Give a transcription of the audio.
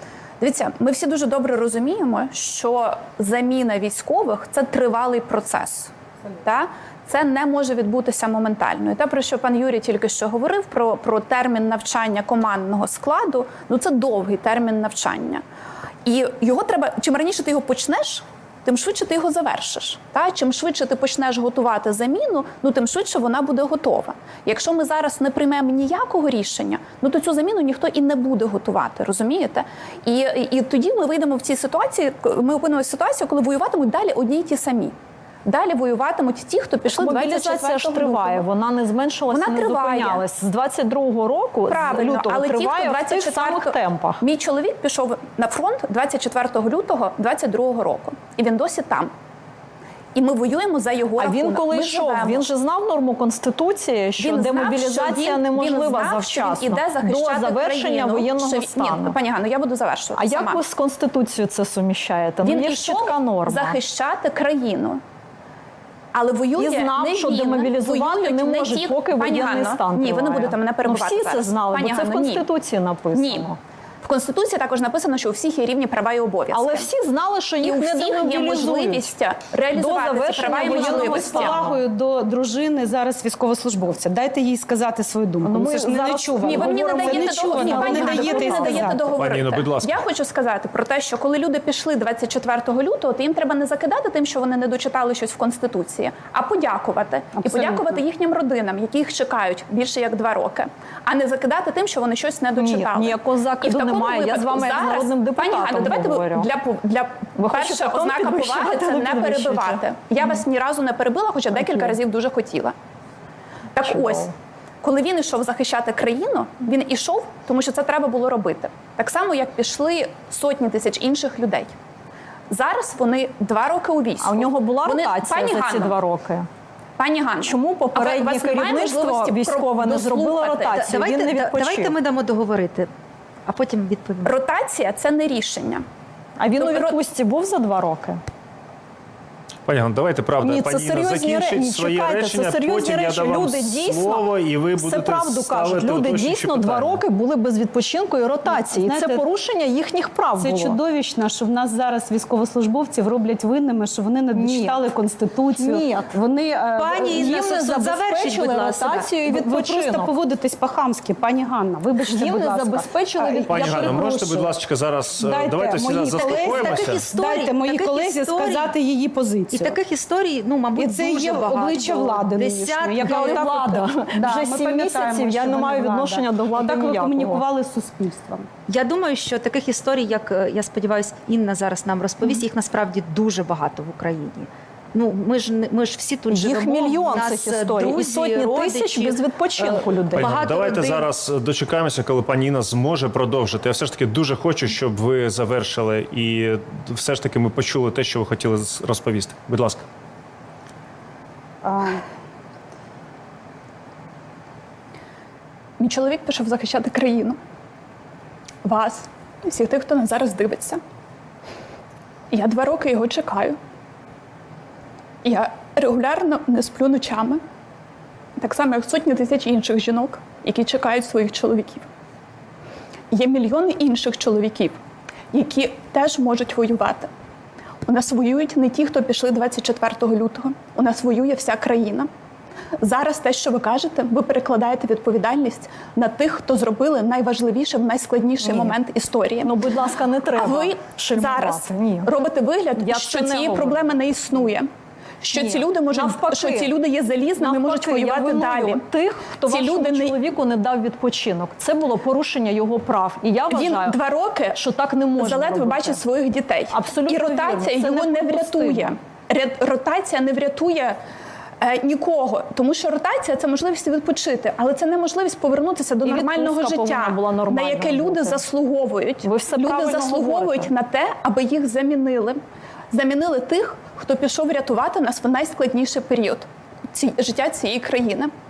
Дивіться, ми всі дуже добре розуміємо, що заміна військових це тривалий процес. Та? Це не може відбутися моментально. І те, про що пан Юрій тільки що говорив, про, про термін навчання командного складу, ну це довгий термін навчання. І його треба, чим раніше ти його почнеш, тим швидше ти його завершиш. Та? Чим швидше ти почнеш готувати заміну, ну тим швидше вона буде готова. Якщо ми зараз не приймемо ніякого рішення, ну то цю заміну ніхто і не буде готувати, розумієте? І, і, і тоді ми вийдемо в цій ситуації. Ми опинимося в ситуації, коли воюватимуть далі одні й ті самі. Далі воюватимуть ті, хто пішли Мобілізація 24 ж триває, лютого. вона не зменшилася, Вона не триває. зупинялась. З 22-го року, Правильно, лютого, але ті, хто в тих самих темпах. Мій чоловік пішов на фронт 24 лютого 22 року, і він досі там. І ми воюємо за його А рахунок. він коли Ми йшов, живемо. він же знав норму конституції, що Він знав, демобілізація що він- неможлива він знав, що він іде захищати до завершення країну, воєнного що стану. Ні, пані Ганно, я буду завершувати а сама. як ви з конституцією це суміщаєте? Ну, він є ж чітка норма. захищати країну. Але воює І знав, не що він, демобілізувати не не не ті- поки воєнний стан Ні, ви не будете мене перебувати. Ну, всі це знали, Пані бо це в конституції ні. Написано. Ні. В Конституції також написано, що у всіх є рівні права і обов'язки. Але всі знали, що і у не всіх є можливість реалізувати До ці права і можливості. з повагою до дружини зараз військовослужбовця. Дайте їй сказати свою думку. Ну, Ну, ми це ж не зараз- нечувано. Ні, ви мені не даєте договорити. Ні, ви пані не даєте мені не даєте договорити. Будь ласка. Я хочу сказати про те, що коли люди пішли 24 лютого, то їм треба не закидати тим, що вони не дочитали щось в конституції, а подякувати і подякувати їхнім родинам, які їх чекають більше як два роки, а не закидати тим, що вони щось не дочитали. ніякого закиду І в такому немає. Я з вами зараз, народним депутатом Пані Ганно, давайте говорю. для для Ви перша хочете ознака поваги це не перебивати. Я вас ні разу не перебила, хоча декілька разів дуже хотіла. Так Чудово. ось, коли він ішов захищати країну, він ішов, тому що це треба було робити. Так само, як пішли сотні тисяч інших людей. Зараз вони два роки у війську. А у нього була Вони- ротація пані за ці два роки. Пані Ганно, Чому попереднє керівництво військове не зробило ротацію? Давайте, він не відпочив. давайте ми дамо договорити, а потім відповім. Ротація це не рішення. А він у Тобто- відпустці був за два роки? Пані Ганно, давайте правда. Ні, це пані серйозні закінчить речі. своє Чекайте, речення, це серйозні потім речі. я дам Люди дійсно слово, і ви все будете правду кажуть. Люди дійсно два роки були без відпочинку і ротації. І це порушення їхніх прав Це було. чудовищно, що в нас зараз військовослужбовців роблять винними, що вони не дочитали конституцію. Ні. Вони е, Пані їм не забезпечили ротацію і ви, ви просто відпочинок. поводитесь по-хамськи, пані Ганна. Вибачте, Їм не забезпечили від- Пані Я Ганно, можете, будь ласка, зараз е, давайте всі заспокоїмося. Дайте моїй колезі сказати її І таких історій, ну, мабуть, І це дуже є багато. обличчя влади нинішньої, Десятки. яка отак влада. Да, Вже сім місяців я не маю відношення до влади Так ви комунікували з суспільством. Я думаю, що таких історій, як е, я сподіваюся, Інна зараз нам розповість, їх насправді дуже багато в Україні. Ну, ми ж ми ж всі тут Їх мільйон у нас цих історій. І сотні родичі, тисяч без відпочинку е, людей. Пані Багато давайте родин. зараз дочекаємося, коли пані Інна зможе продовжити. Я все ж таки дуже хочу, щоб ви завершили і все ж таки ми почули те, що ви хотіли розповісти. Будь ласка. А, Мій чоловік пішов захищати країну. Вас, всіх тих, хто нас зараз дивиться. Я два роки його чекаю. Я регулярно не сплю ночами, так само, як сотні тисяч інших жінок, які чекають своїх чоловіків. Є мільйони інших чоловіків, які теж можуть воювати. У нас воюють не ті, хто пішли 24 лютого. У нас воює вся країна. Зараз те, що ви кажете, ви перекладаєте відповідальність на тих, хто зробили найважливіше в найскладніший Ні. момент історії. Ну, будь ласка, не треба. а ви зараз Ні. робите вигляд, Я що це не цієї проблеми не існує. Що Ні. ці люди можуть Навпаки. що ці люди є залізними, можуть Навпаки, я воювати далі. Тих, хто ці вашому люди чоловіку не дав відпочинок. Це було порушення його прав. І я він два роки що так не можна заледве бачить своїх дітей. Абсолютно і ротація. Його не врятує. Ря- Ротація не врятує. е, Нікого, тому що ротація це можливість відпочити, але це не можливість повернутися до І нормального життя, була на яке люди бути. заслуговують. Ви все люди заслуговують говорите. на те, аби їх замінили. Замінили тих, хто пішов рятувати нас в найскладніший період ці, життя цієї країни.